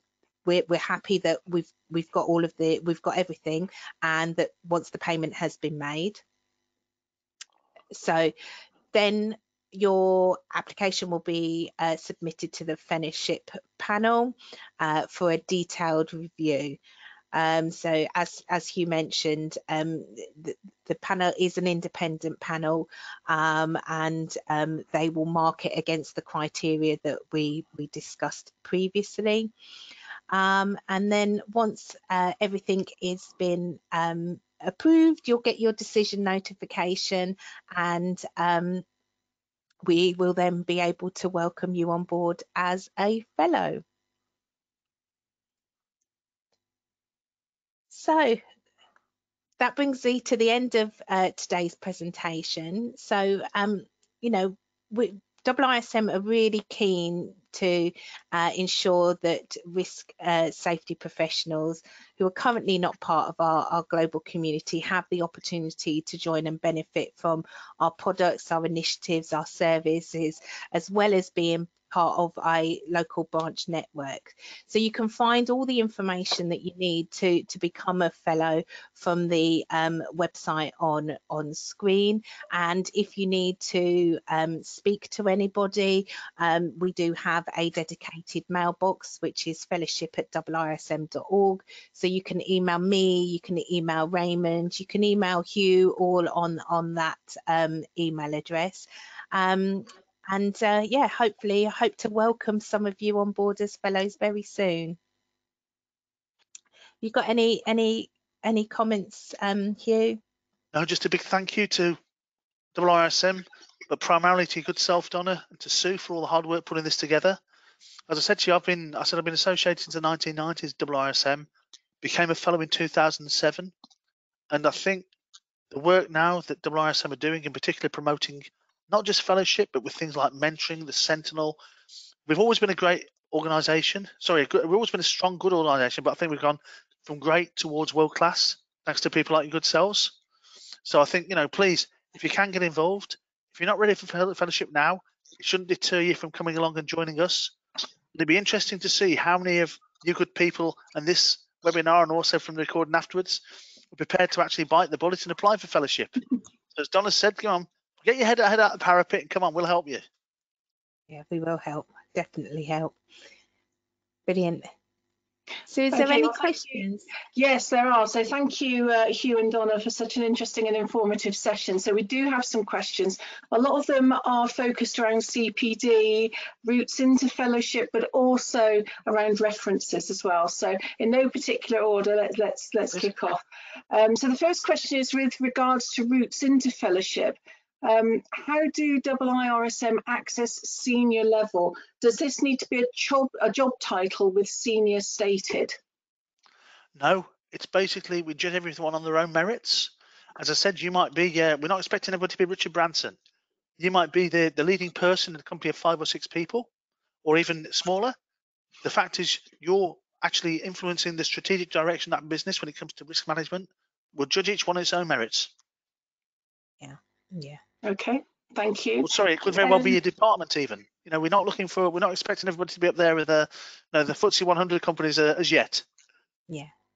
we're, we're happy that we've we've got all of the we've got everything and that once the payment has been made so then your application will be uh, submitted to the fellowship panel uh, for a detailed review. Um, so as as Hugh mentioned, um, the, the, panel is an independent panel, um, and um, they will mark it against the criteria that we we discussed previously. Um, and then once uh, everything is been um, approved, you'll get your decision notification and we will then be able to welcome you on board as a fellow. So that brings me to the end of uh, today's presentation. So, um, you know, we, IIRSM are really keen to uh, ensure that risk uh, safety professionals who are currently not part of our, our global community have the opportunity to join and benefit from our products, our initiatives, our services, as well as being part of a local branch network. So you can find all the information that you need to, to become a fellow from the um, website on, on screen. And if you need to um, speak to anybody, um, we do have a dedicated mailbox, which is fellowship at iirsm.org. So you can email me, you can email Raymond, you can email Hugh, all on, on that um, email address. Um, and uh, yeah, hopefully I hope to welcome some of you on board as fellows very soon. You got any any any comments, um, Hugh? No, just a big thank you to IIRSM, but primarily to your good self, Donna, and to Sue for all the hard work putting this together. As I said to you, I've been I said I've been associated since the 1990s, IIRSM, became a fellow in 2007, and I think the work now that IIRSM are doing, in particular promoting not just fellowship, but with things like mentoring, the Sentinel. We've always been a great organisation. Sorry, we've always been a strong, good organisation, but I think we've gone from great towards world class thanks to people like your good selves. So I think, you know, please, if you can get involved, if you're not ready for fellowship now, it shouldn't deter you from coming along and joining us. It'd be interesting to see how many of you good people and this webinar and also from the recording afterwards are prepared to actually bite the bullet and apply for fellowship. So as Donna said, come on, Get your head, head out of the parapet and come on, we'll help you. Yeah, we will help. Definitely help. Brilliant. So is there Okay, any well, thank you. questions? Yes, there are. So thank you, uh, Hugh and Donna, for such an interesting and informative session. So we do have some questions. A lot of them are focused around CPD, routes into fellowship, but also around references as well. So in no particular order, let's let's let's kick off. Um, so the first question is with regards to routes into fellowship. Um, how do double IRSM access senior level? Does this need to be a job a job title with senior stated? No, it's basically we judge everyone on their own merits. As I said, you might be, yeah, we're not expecting everybody to be Richard Branson. You might be the, the leading person in a company of five or six people, or even smaller. The fact is, you're actually influencing the strategic direction of that business when it comes to risk management. We'll judge each one on its own merits. Yeah, yeah. Okay, thank you. Well, sorry, it could very well be Um, a department even. You know, we're not looking for, we're not expecting everybody to be up there with the, no, the FTSE 100 companies uh, as yet. yeah